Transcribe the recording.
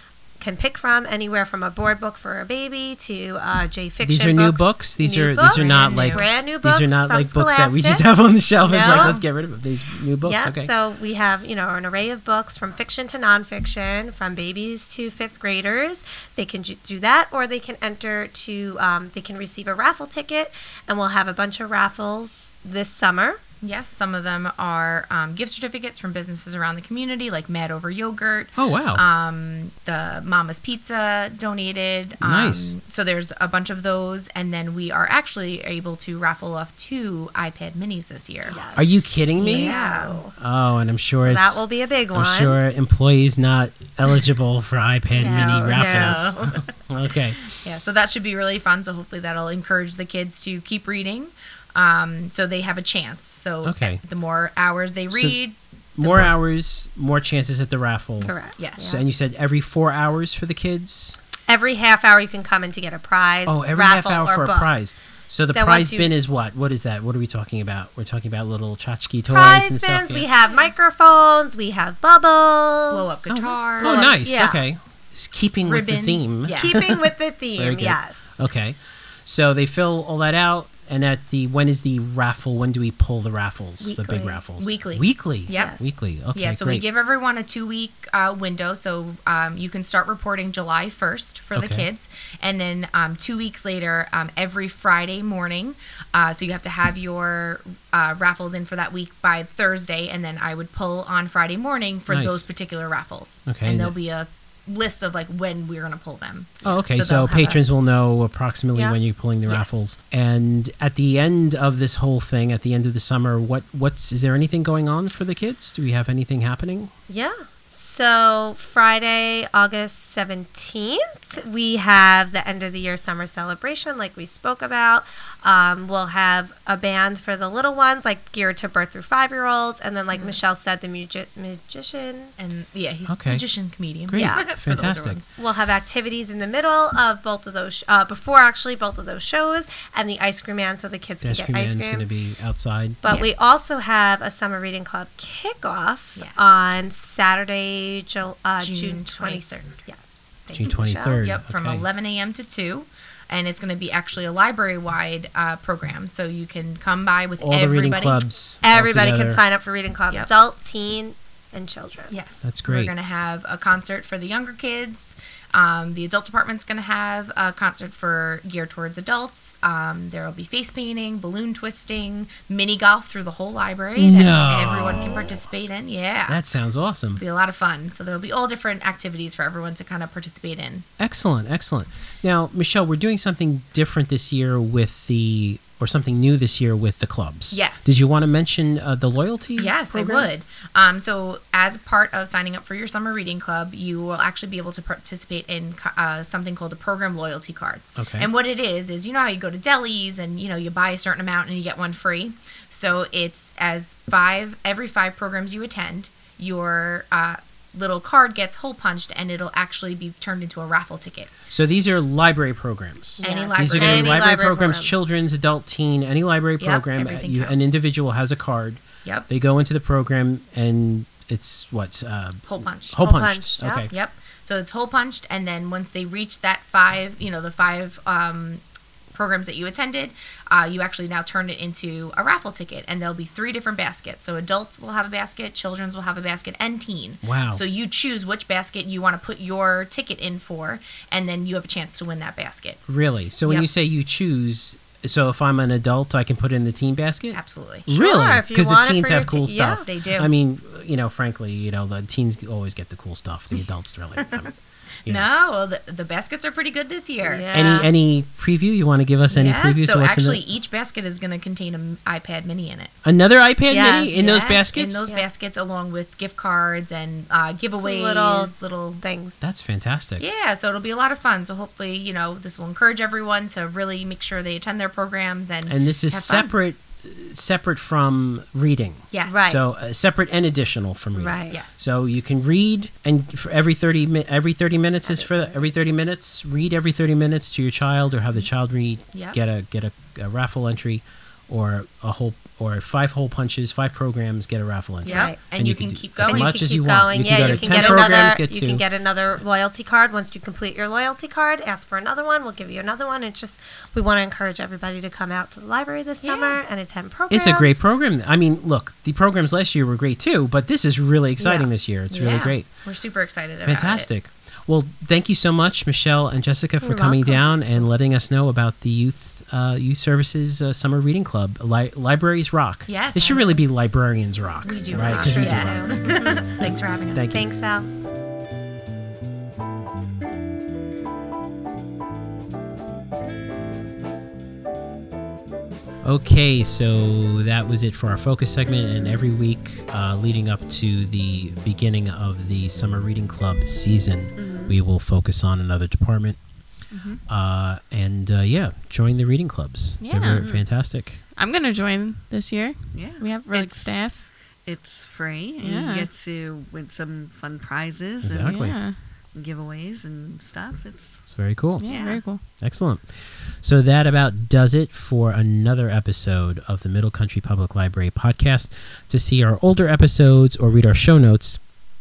can pick from anywhere from a board book for a baby to uh, J fiction. These are new books. These are these are not books. like brand new books. these are not from like books that we just Scholastic. have on the shelf. It's like No. let's get rid of these new books. Yeah, okay. so we have you know an array of books from fiction to nonfiction, from babies to fifth graders. They can ju- do that, or they can enter to um, they can receive a raffle ticket, and we'll have a bunch of raffles this summer. Yes, some of them are um, gift certificates from businesses around the community, like Mad Over Yogurt. oh wow. uh, Um, the Mama's Pizza donated. Um, Nice. So there's a bunch of those, and then we are actually able to raffle off two iPad Minis this year. are you kidding me? Yeah. Oh, and I'm sure So it's that will be a big one. I'm sure employees not eligible for iPad No, mini raffles. okay. Yeah, so that should be really fun. So hopefully that'll encourage the kids to keep reading, um, so they have a chance. So Okay. the more hours they read, More hours, more chances at the raffle. Correct. Yes. So, and you said every four hours for the kids? Every half hour you can come in to get a prize. Oh, every half raffle hour or for book. a prize. So the Then prize once you- bin is what? What is that? What are we talking about? We're talking about little tchotchke toys and Prize stuff. bins. We yeah. have microphones. We have bubbles. blow up guitars. Oh, nice. yeah. Okay. It's keeping with the Ribbons, theme. yeah. Keeping with the Very theme. good. Yes. Okay. So they fill all that out, and at the when is the raffle? When do we pull the raffles? The big Weekly. raffles. Weekly. Weekly. Yes. Weekly. Okay. yeah, so great. we give everyone a two week uh, window. So um, you can start reporting July 1st for the Okay. kids. And then um, two weeks later, um, every Friday morning. Uh, so you have to have your uh, raffles in for that week by Thursday. And then I would pull on Friday morning for Nice. those particular raffles. Okay, And and there'll the- be a list of like when we're going to pull them. Oh, okay. So So, they'll have a- patrons will know approximately Yeah. when you're pulling the Yes. raffles. And at the end of this whole thing, at the end of the summer, what what's is there anything going on for the kids? Do we have anything happening? Yeah. So Friday, August 17th, we have the end of the year summer celebration, like we spoke about. Um, we'll have a band for the little ones, like geared to birth through five year olds. And then, like Mm-hmm. Michelle said, the magi- magician. And yeah, he's Okay. a magician comedian. Great. Yeah. for the older Fantastic. ones. We'll have activities in the middle of both of those, uh, before actually both of those shows, and the ice cream man, so the kids The can ice get cream ice man's going to cream. be outside. But Yeah. we also have a summer reading club kickoff Yes. on Saturday, Jul- uh, June June 23rd. 23rd. Yeah. Thank June you, Michelle. 23rd. Yep, from Okay. 11 a.m. to 2. And it's going to be actually a library wide uh, program. So you can come by with All everybody. the reading clubs. all Everybody can together. sign up for reading club, Yep. adult, teen, and children. Yes. That's We're great. going to have a concert for the younger kids. Um, the adult department's going to have a concert for geared towards adults. Um, there will be face painting, balloon twisting, mini golf through the whole library that No. everyone can participate in. Yeah. That sounds awesome. It'll be a lot of fun. So there'll be all different activities for everyone to kind of participate in. Excellent, excellent. Now, Michelle, we're doing something different this year with the, or something new this year with the clubs. Yes. Did you want to mention uh, the loyalty? Yes, program? I would. Um, so, as part of signing up for your summer reading club, you will actually be able to participate in co- uh, something called a program loyalty card. Okay. And what it is is, you know how you go to delis and you know you buy a certain amount and you get one free. So it's as five every five programs you attend, your uh, little card gets hole punched and it'll actually be turned into a raffle ticket. So these are library programs. Any Yes. library. These are going to Any be library, library programs, program. children's, adult, teen, any library Yep, program. uh, everything you, an counts. individual has a card. Yep. They go into the program and it's what? Uh, Hole punched. hole Hole punched. punched, yeah. Okay. Yep. So it's hole punched, and then once they reach that five, you know, the five um, programs that you attended, uh, you actually now turn it into a raffle ticket, and there'll be three different baskets. So adults will have a basket, children's will have a basket, and teen. Wow. So you choose which basket you want to put your ticket in for, and then you have a chance to win that basket. Really? So when Yep. you say you choose, so if I'm an adult, I can put it in the teen basket? Absolutely. Sure, Really? if you Because the want it teens for your have cool te- yeah, stuff. they do. I mean, you know, frankly, you know, the teens always get the cool stuff. The adults really. I mean, you know. No, well, the, the baskets are pretty good this year. Yeah. Any any preview you want to give us? Any Yes, previews? of so what's in the- actually, each basket is going to contain an iPad Mini in it. another iPad Mini Yes, in those Yes, baskets. In those Yeah. baskets, along with gift cards and uh, little- giveaways, little, little Things. That's fantastic. Yeah, so it'll be a lot of fun. So hopefully, you know, this will encourage everyone to really make sure they attend their programs and And this is have fun. separate, separate from reading. Yes, Right. So uh, separate and additional from reading. Right. Yes. So you can read, and for every thirty mi- every thirty minutes is for every thirty minutes. Read every thirty minutes to your child, or have the child read. Yep. Get a get a, a raffle entry, or a whole or five hole punches, five programs get a raffle entry. Yeah. Right. And you can do keep as going. And much you can as keep you want. going. You can yeah, go to you can 10 get programs, another. get you two. can get another loyalty card. Once you complete your loyalty card, ask for another one. We'll give you another one. It's just we want to encourage everybody to come out to the library this Yeah. summer and attend programs. It's a great program. I mean, look, the programs last year were great too, but this is really exciting Yeah. this year. It's really Yeah. great. We're super excited about it. Fantastic. Well, thank you so much, Michelle and Jessica, for You're coming welcome. down and letting us know about the youth uh, youth services uh, summer reading club. Li- libraries rock. Yes. it should really be librarians rock. We do right? rock. 'Cause we do Yes. rock. Thanks for having us. Thank you. Thanks, Al. Okay, so that was it for our focus segment, and every week uh, leading up to the beginning of the summer reading club season, Mm-hmm. we will focus on another department. Uh, and uh, yeah, join the reading clubs. Yeah. They're very fantastic. I'm gonna join this year. Yeah. We have really good It's- staff. It's free. And Yeah. You get to win some fun prizes Exactly. Yeah. and giveaways and stuff. It's It's very cool. yeah, Yeah. very cool. Excellent. So that about does it for another episode of the Middle Country Public Library podcast. To see our older episodes or read our show notes,